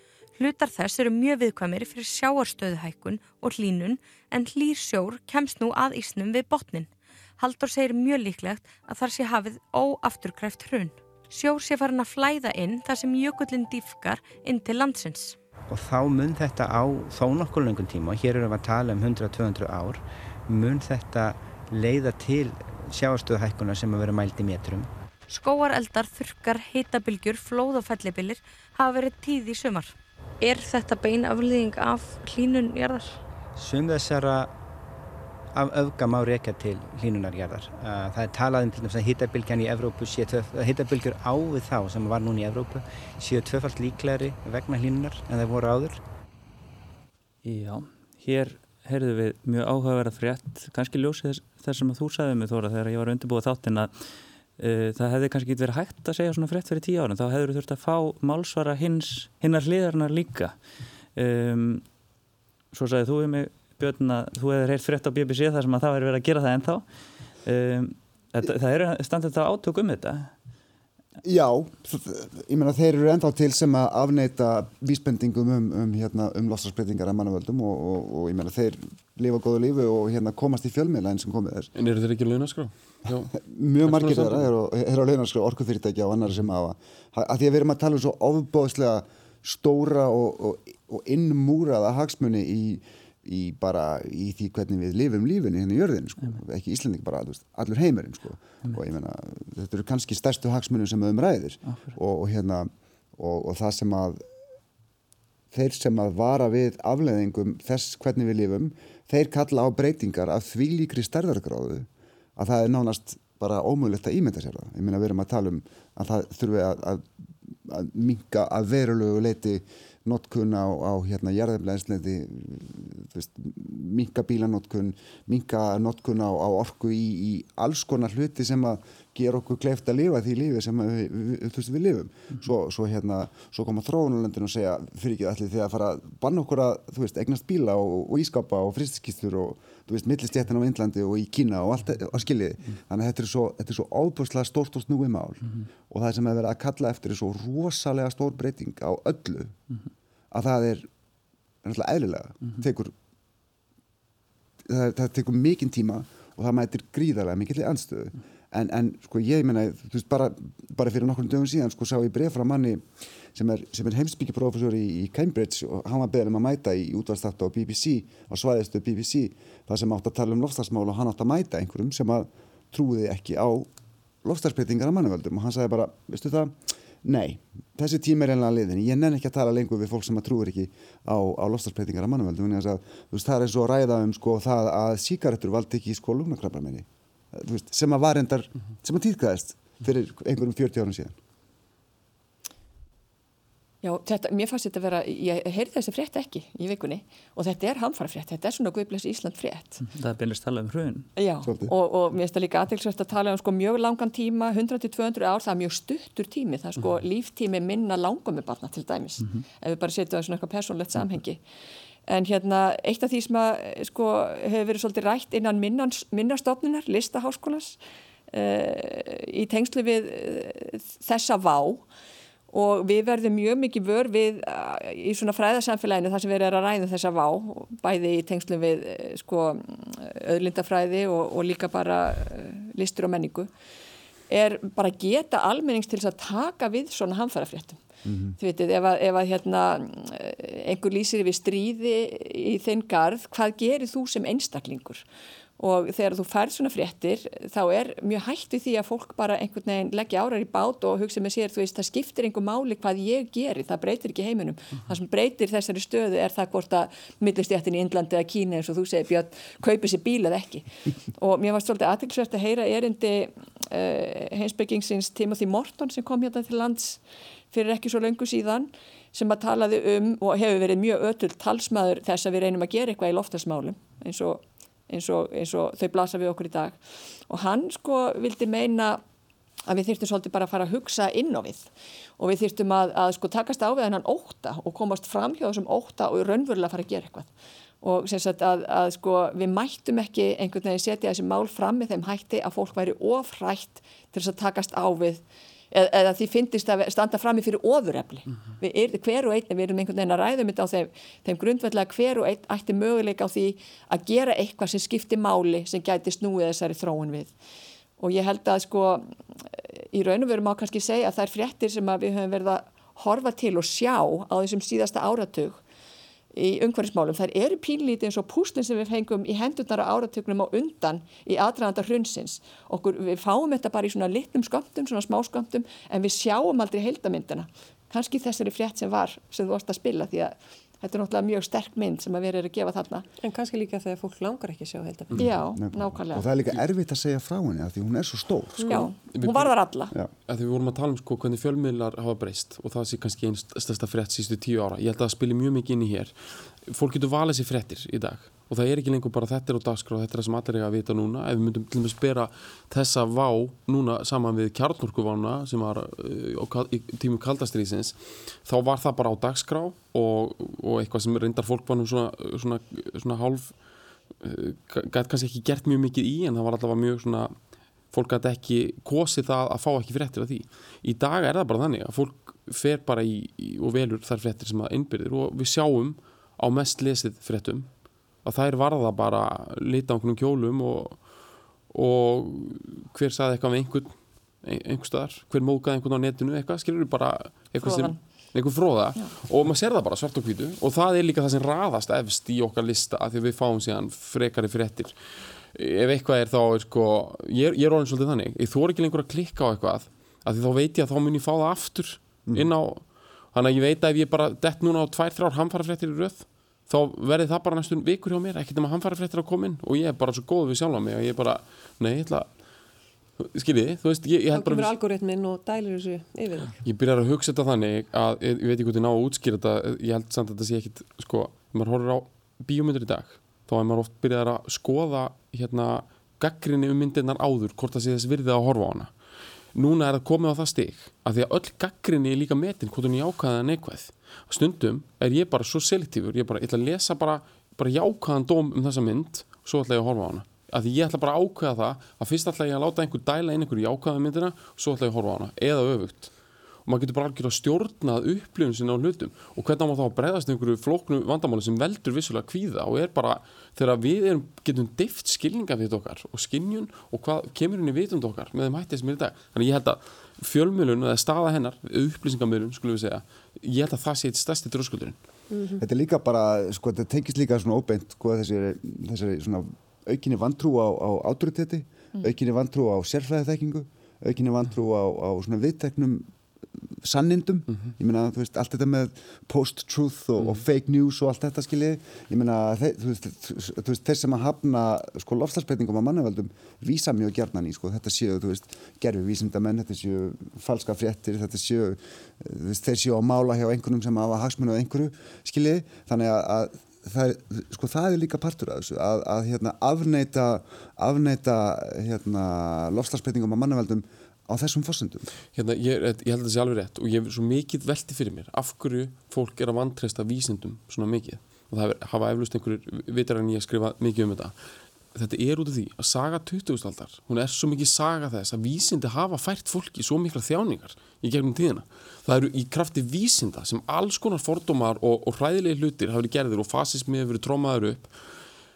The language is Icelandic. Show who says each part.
Speaker 1: Hlutar þess eru mjög viðkvæmir fyrir sjáarstöðuhækkun og hlínun en hlýr sjór kemst nú að ísnum við botnin. Haldur segir mjög líklegt að þar sé hafið óafturkræft hrun sjór sé farin að flæða inn þar sem jökullin dýfkar inn til landsins.
Speaker 2: Og þá mun þetta á þó nokkur lengum tíma, hér erum við að tala um 100-200 ár, mun þetta leiða til sjáarstöðuhækkunar sem að vera mælt í metrum.
Speaker 1: Skóareldar, þurkar, heitabilgjur, flóð og fellibilir hafa verið tíð í sumar. Er þetta bein aflýðing af hlínun jarðar?
Speaker 2: Sum þessara af öfga má reyka til hlínunarjarðar. Það er talað um til dæmis að hittabilgjan í Evrópu, hittabilgjur á við þá sem var núna í Evrópu, séu tvöfalt líklegri vegna hlínunar en það voru áður.
Speaker 3: Já, hér heyrðu við mjög áhugaverða frétt, kannski ljósið þess, sem þú sagði mig Þóra þegar ég var undirbúið þáttinn að uh, það hefði kannski ekki verið hægt að segja svona frétt fyrir tíu ára, þá hefur þú þurft að fá málsvara hins, hinnar hliðarnar líka. Um, svo sagði þú um mig Björn að þú hefur heilt frétt á BBC þar sem að það er verið að gera það ennþá um, það, það er standið þetta átök um þetta
Speaker 4: Já, ég meina þeir eru ennþá til sem að afneita vísbendingum um, um, hérna, um lofslagsbreytingar að mannavöldum og, og, og ég meina þeir lifa góðu lífi og hérna komast í fjölmiðla eins sem komið þess.
Speaker 5: En eru þeir ekki launaskrá?
Speaker 4: Mjög margir þeirra eru, eru á launaskrá, orkufyrirtækja og annar sem hafa. Að því að við erum að tala um svo ofbóðslega stóra og, og innmúraða hagsmunni í í bara í því hvernig við lifum lífinni hérna í jörðinu sko, ekki Íslanding bara veist, allur heimurinn sko. Og ég menna þetta eru kannski stærstu hagsmunum sem við umræðir og, og hérna og, og það sem að þeir sem að vara við afleðingum þess hvernig við lifum þeir kalla á breytingar af því líkri stærðargráðu að það er nánast bara ómögulegt að ímynda sér það. Ég menna við erum að tala um að það þurfi að, að, að minka að verulegu leiti notkun á, á hérna jarðeflæðinsleiti minka bílanótkun, minka nótkun á, á orku í, í alls konar hluti sem að gera okkur kleift að lifa því lífi sem við, við, við, við lifum. -hmm. Svo, svo, hérna, svo koma þróunulöndin og segja fyrir ekki allir því að fara að banna okkur að, veist, egnast bíla og, og ískapa og fristiskistur og, þú veist, millistjættin á Índlandi og í Kína og allt að skiljiði. Mm -hmm. Þannig að þetta er svo, þetta er svo ábúrslega stórt og snúið mál mm -hmm. og það sem hefur verið að kalla eftir er svo rosalega stór breyting á öllu að það er náttúrulega eðlilega tekur það, það tekur mikinn tíma og það mætir gríðarlega mikillir anstöðu en, en sko ég menna, þú veist, bara, bara fyrir nokkur dögum síðan sko sá ég bref frá manni sem er, er heimsbyggjaprofessor í, í Cambridge og hann var beðin um að mæta í útvarstátt á BBC, á svæðistu BBC það sem átt að tala um lofslagsmál og hann átt að mæta einhverjum sem að trúiði ekki á lofslagsbreytingar af mannuvöldum og hann sagði bara, veistu það? Nei, þessi tíma er einlega liðin ég nenn ekki að tala lengur við fólk sem að trúir ekki á, á lofslagsbreytingar af mannuvöldum það er eins og að ræða um sko það að síkaretur valdi ekki í sko lúnakrabbarminni veist, sem að var endar, sem að týrkaðist fyrir einhverjum 40 árum síðan
Speaker 6: Já, þetta, mér fannst þetta að vera, ég heyrði þessi frétt ekki í vikunni og þetta er hamfara frétt, þetta er svona Guðbless Ísland frétt.
Speaker 3: Það er beinist talað um hrun.
Speaker 6: Já, og, og mér finnst það líka aðeinsvægt að tala um sko mjög langan tíma, 100-200 ár, það er mjög stuttur tími, það er sko mm -hmm. líftími minna langamubarna til dæmis, mm -hmm. ef við bara setjum það svona eitthvað persónlegt samhengi. En hérna, eitt af því sem að, sko, hefur verið svolítið rætt innan minnastofnunar, listaháskólas, uh, í tengslu við uh, þessa vá og við verðum mjög mikið vör við í svona fræðarsamfélaginu þar sem við erum að ræða þessa vá, bæði í tengslum við sko öðlindafræði og, og líka bara listur og menningu, er bara geta almennings til þess að taka við svona hamfærafréttum. Mm -hmm. Þú veitir, ef að, ef að hérna, einhver lýsir við stríði í þinn garð, hvað gerir þú sem einstaklingur? og þegar þú færð svona fréttir þá er mjög hægt við því að fólk bara einhvern veginn leggja árar í bát og hugsa með sér þú veist það skiptir einhver máli hvað ég gerir það breytir ekki heiminum mm -hmm. það sem breytir þessari stöðu er það hvort að millistjættin í Indlandi eða Kína eins og þú segir Björn kaupir sér bíl eða ekki og mér var svolítið aðtilsvært að heyra erindi uh, heimsbyggingsins Timothy Morton sem kom hérna til lands fyrir ekki svo löngu síðan sem að talaði um og hefur verið mjög ötul talsmaður þess að við reynum að gera eitthvað í loftasmálum eins og eins og, eins og þau blasa við okkur í dag. Og hann sko vildi meina að við þýrtum svolítið bara að fara að hugsa inn á við. Og við þýrtum að, að sko takast á við hennan óta og komast fram hjá þessum óta og raunverulega fara að gera eitthvað. Og sem sagt að, að sko við mættum ekki einhvern veginn setja þessi mál fram með þeim hætti að fólk væri ofrætt til þess að takast á við eða, því finnist að standa fram í fyrir ofurefli. Mm -hmm. Við erum hver og einn, við erum einhvern veginn að ræðum þetta á þeim, þeim grundvellega hver og einn ætti möguleika á því að gera eitthvað sem skiptir máli sem gæti snúið þessari þróun við. Og ég held að sko í raun og veru má kannski segja að það er fréttir sem við höfum verið að horfa til og sjá á þessum síðasta áratug í umhverfismálum. Það eru pínlítið eins og púslinn sem við fengum í hendurnar á áratögnum á undan í aðdraganda hrunsins. Okkur, við fáum þetta bara í svona litlum skömmtum, svona smá skömmtum, en við sjáum aldrei heldamyndina. Kanski þessari frétt sem var, sem þú varst að spila, því að þetta er náttúrulega mjög sterk mynd sem að vera að gefa þarna.
Speaker 7: En kannski líka þegar fólk langar ekki að sjá heldamynd.
Speaker 6: Mm. Já, Nefn. nákvæmlega.
Speaker 4: Og það er líka erfitt að segja frá henni að því hún er svo stór.
Speaker 6: Sko. Já, hún varðar alla.
Speaker 5: Þegar við vorum að tala um sko hvernig fjölmiðlar hafa breyst og það sé kannski einstasta frétt sístu tíu ára. Ég held að það spilir mjög mikið inn í hér fólk getur valið sér frettir í dag. Og það er ekki lengur bara þetta er á dagskrá þetta er það sem allir er að vita núna. Ef við myndum til og með spera þessa vá núna saman við kjarnurkuvána sem var uh, í tímu kaldastriðsins þá var það bara á dagskrá og, og eitthvað sem reyndar fólk var nú svona, svona, svona hálf uh, gæti kannski ekki gert mjög mikið í en það var allavega mjög svona fólk gæti ekki kosið það að fá ekki frettir af því. Í dag er það bara þannig að fólk fer bara í, í og velur þær frettir sem það innbyrðir. Og við sjáum á mest lesið fréttum. Að þær varða bara lita á einhvern kjólum og, og hver saði eitthvað með einhvern einhver staðar, hver mókaði einhvern á netinu? Eitthvað, skilur við bara eitthvað sem einhver fróða Já. og maður ser það bara svart og hvítu. Og það er líka það sem raðast efst í okkar lista að því við fáum síðan frekari fréttir. Ef eitthvað er þá er sko, ég, ég er orðin svolítið þannig. Ég þór ekki lengur að klikka á eitthvað að því þá veit ég að þá mun ég fá það aftur mm. inn á, þannig að ég veit að ef ég bara dett núna á tvær, þrjár hamfarafréttir í röð þá verði það bara næstum vikur hjá mér. Ekkert um að hann fara fréttir að koma inn og ég er bara svo góð við sjálfa mig og ég er bara, nei, ég ætla skiljiði, þú veist ég, ég
Speaker 7: Þá kemur algoritminn og dælir þessu yfir
Speaker 5: Ég byrjar að hugsa þetta þannig að ég, ég veit ekki hvort ég ná að útskýra þetta ég held samt að þetta sé ekkit sko, maður horfur á bíómyndur í dag þá er maður oft byrjað að skoða hérna gaggrinni um myndirnar áður hvort það sé þess virðið að horfa á hana núna er það komið á það stig að því að öll gaggrinni er líka metin hvort hún er jákvæða neikvæð. Stundum er ég bara svo selektífur ég, bara, ég ætla að lesa bara, bara jákvæðan dóm um þessa mynd og svo ætla ég að horfa á hana. Að því ég ætla bara að ákveða það að fyrst ætla ég að láta einhver dæla inn einhver jákvæða myndina og svo ætla ég að horfa á hana eða öfugt og maður getur bara algjör að stjórnað upplifun sinna á hlutum og hvernig maður þá að breyðast einhverju flóknu vandamáli sem veldur vissulega kvíða og er bara þegar við erum, getum dift skilninga við okkar og skinnjun og hvað kemur inn í vitund okkar með þeim hættið sem er í dag þannig ég held að fjölmjölun eða staða hennar, upplýsingamjölun skulum við segja, ég held að það sé eitt stærsti dröskuldurinn.
Speaker 4: Mm -hmm. Þetta er líka bara, sko, þetta tengist líka svona óbeint sko, þessari, þessari svona aukinni vantrú á, á autoritetti, mm. aukinni vantrú á sérfræðiþekkingu, aukinni vantrú á, á svona viðteknum sannindum, mm -hmm. ég meina þú veist allt þetta með post-truth og, mm -hmm. og fake news og allt þetta skiljið, ég meina þeir, þú, veist, þú veist þeir sem að hafna sko lofstafsbreytingum á mannavöldum vísa mjög gerðnan í sko, þetta séu þú veist gerfi vísindamenn, þetta séu falska fréttir, þetta séu veist, þeir séu á mála hjá einhvernum sem hafa hagsmunni á einhverju skiljið, þannig að, að Það sko, það er líka partur af þessu að, að hérna, afneita, afneita hérna, lofslagsbreytingum á mannaveldum á þessum fórsendum?
Speaker 5: Hérna, ég, ég held að það sé alveg rétt og ég er svo mikið velti fyrir mér af hverju fólk er að vantreysta vísindum svona mikið og það hafa eflust einhverjur vitar en ég skrifa mikið um þetta þetta er út af því að saga 20. aldar hún er svo mikið saga þess að vísindi hafa fært fólki svo mikla þjáningar í gegnum tíðina. Það eru í krafti vísinda sem alls konar fordómar og, og hræðilegi hlutir hafa verið gerðir og fasismi hefur verið trómaður upp